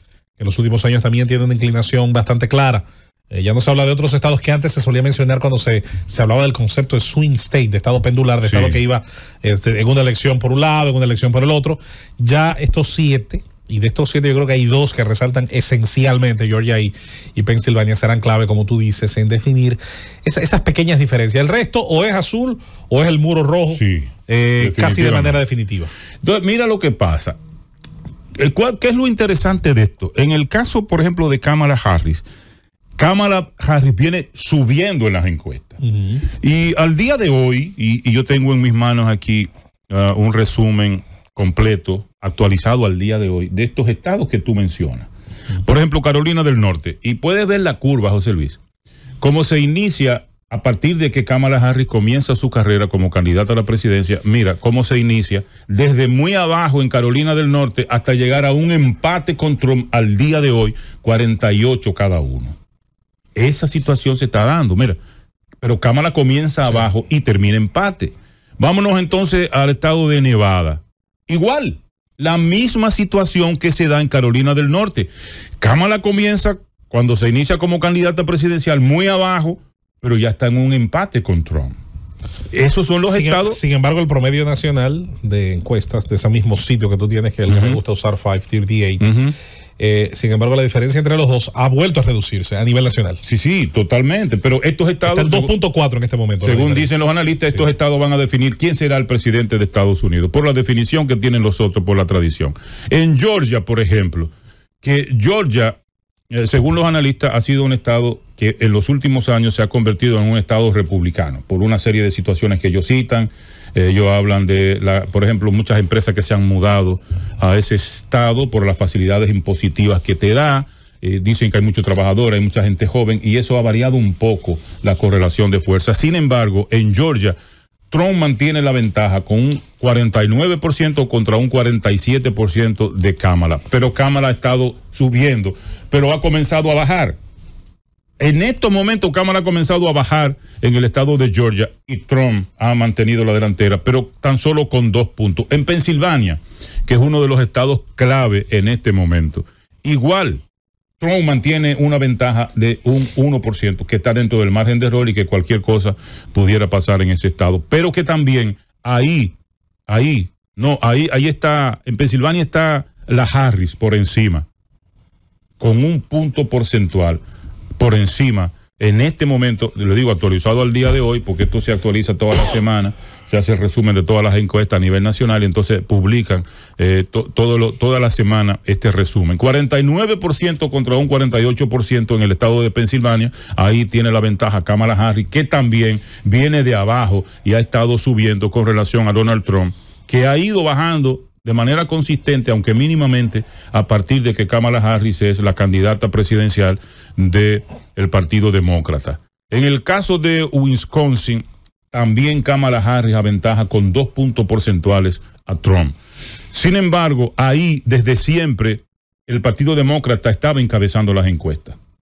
que en los últimos años también tiene una inclinación bastante clara. Eh, ya no se habla de otros estados que antes se solía mencionar cuando se, se hablaba del concepto de swing state, de estado pendular, de Sí. estado que iba este, en una elección por un lado, en una elección por el otro. Ya estos siete, y de estos siete yo creo que hay dos que resaltan esencialmente, Georgia y, y Pensilvania serán clave, como tú dices, en definir esa- esas pequeñas diferencias. El resto o es azul o es el muro rojo, Sí, eh, casi de manera definitiva. Entonces, mira lo que pasa. El cual- ¿Qué es lo interesante de esto? En el caso, por ejemplo, de Kamala Harris, Kamala Harris viene subiendo en las encuestas. Y al día de hoy, y, y yo tengo en mis manos aquí ah, un resumen completo, actualizado al día de hoy, de estos estados que tú mencionas. Por ejemplo, Carolina del Norte. Y puedes ver la curva, José Luis. Cómo se inicia a partir de que Kamala Harris comienza su carrera como candidata a la presidencia. Mira cómo se inicia desde muy abajo en Carolina del Norte hasta llegar a un empate con Trump al día de hoy, 48 cada uno. Esa situación se está dando, mira. Pero Kamala comienza abajo y termina empate. Vámonos entonces al estado de Nevada. Igual, la misma situación que se da en Carolina del Norte. Kamala comienza cuando se inicia como candidata presidencial muy abajo, pero ya está en un empate con Trump. Esos son los sin, estados. sin embargo, el promedio nacional de encuestas de ese mismo sitio que tú tienes, que es el que me gusta usar 538, Ujú. eh, sin embargo, la diferencia entre los dos ha vuelto a reducirse a nivel nacional. Sí, sí, totalmente. Pero estos estados. Está en según- 2.4 en este momento. Según dicen los analistas, estos Sí. estados van a definir quién será el presidente de Estados Unidos, por la definición que tienen los otros, por la tradición. En Georgia, por ejemplo, que Georgia, eh, según los analistas, ha sido un estado que en los últimos años se ha convertido en un estado republicano, por una serie de situaciones que ellos citan. Eh, ellos hablan de, la, por ejemplo, muchas empresas que se han mudado a ese estado por las facilidades impositivas que te da. Eh, dicen que hay muchos trabajadores, hay mucha gente joven y eso ha variado un poco la correlación de fuerza. Sin embargo, en Georgia, Trump mantiene la ventaja con un 49% contra un 47% de Kamala. Pero Kamala ha estado subiendo, pero ha comenzado a bajar. En estos momentos Kamala ha comenzado a bajar en el estado de Georgia y Trump ha mantenido la delantera, pero tan solo con dos puntos. En Pensilvania, que es uno de los estados clave en este momento, igual Trump mantiene una ventaja de un 1%, que está dentro del margen de error y que cualquier cosa pudiera pasar en ese estado. Pero que también ahí, ahí, no, ahí, ahí está, en Pensilvania está la Harris por encima, con un punto porcentual por encima. En este momento, le digo actualizado al día de hoy, porque esto se actualiza toda la semana, se hace el resumen de todas las encuestas a nivel nacional y entonces publican eh, to- todo toda la semana este resumen. 49% contra un 48% en el estado de Pensilvania. Ahí tiene la ventaja Kamala Harris, que también viene de abajo y ha estado subiendo con relación a Donald Trump, que ha ido bajando de manera consistente, aunque mínimamente, a partir de que Kamala Harris es la candidata presidencial del Partido Demócrata. En el caso de Wisconsin, también Kamala Harris aventaja con dos puntos porcentuales a Trump. Sin embargo, ahí desde siempre el Partido Demócrata estaba encabezando las encuestas.